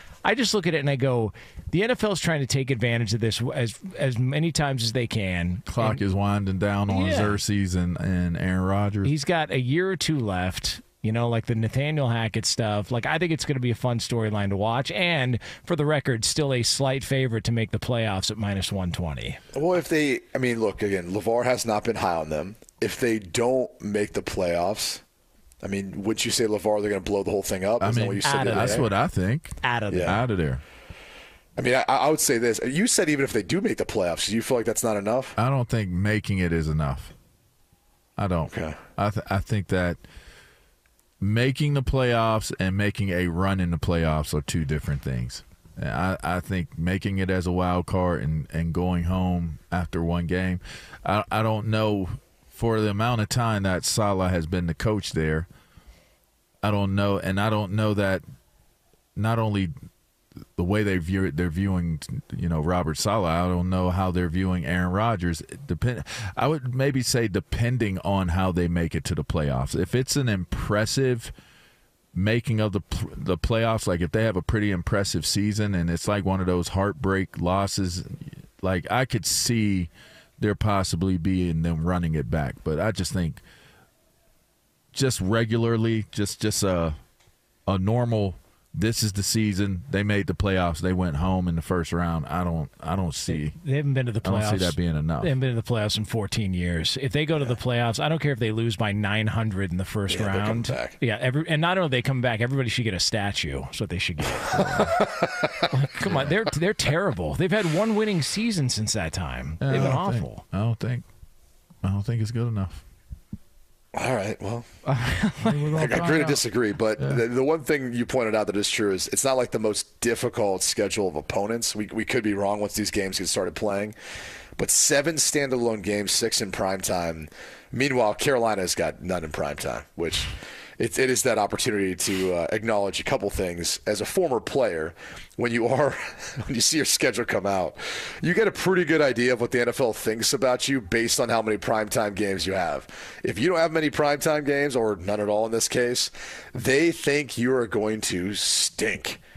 I just look at it and I go, the NFL is trying to take advantage of this as as many times as they can. Clock is winding down on Yeah. Xerxes and, and Aaron Rodgers. He's got a year or two left. You know, like the Nathaniel Hackett stuff. Like, I think it's going to be a fun storyline to watch. And for the record, still a slight favorite to make the playoffs at minus 120. Well, if they, I mean, look again. LaVar has not been high on them. If they don't make the playoffs, I mean, would you say LaVar they're going to blow the whole thing up? I Isn't that mean, what you said out the of other That's what I think. Out of there. Yeah. Out of there. I mean, I, I would say this. You said even if they do make the playoffs, do you feel like that's not enough? I don't think making it is enough. I don't. Okay. I th- I think that making the playoffs and making a run in the playoffs are two different things. I, I think making it as a wild card and, and going home after one game, I, I don't know for the amount of time that Saleh has been the coach there. I don't know, and I don't know that not only the way they view it, they're viewing, you know, Robert Saleh. I don't know how they're viewing Aaron Rodgers. Depend. I would maybe say depending on how they make it to the playoffs. If it's an impressive making of the the playoffs, like if they have a pretty impressive season and it's like one of those heartbreak losses, like I could see there possibly being them running it back. But I just think just regularly, just just a a normal. This is the season. They made the playoffs. They went home in the first round. I don't. I don't see. They haven't been to the playoffs. I playoffs. don't see that being enough. They haven't been to the playoffs in 14 years. If they go to the playoffs, I don't care if they lose by 900 in the first Yeah, round. back. Yeah, every and not only they come back, everybody should get a statue. That's what they should get. Like, come on, they're they're terrible. They've had one winning season since that time. I They've been don't think- awful. I don't think. I don't think it's good enough. All right. Well, I agree to disagree, but the, the one thing you pointed out that is true is it's not like the most difficult schedule of opponents. We, we could be wrong once these games get started playing, but seven standalone games, six in prime time. Meanwhile, Carolina's got none in prime time, which it, it is that opportunity to uh, acknowledge a couple things as a former player. When you are, when you see your schedule come out, you get a pretty good idea of what the NFL thinks about you based on how many primetime games you have. If you don't have many primetime games, or none at all in this case, they think you are going to stink.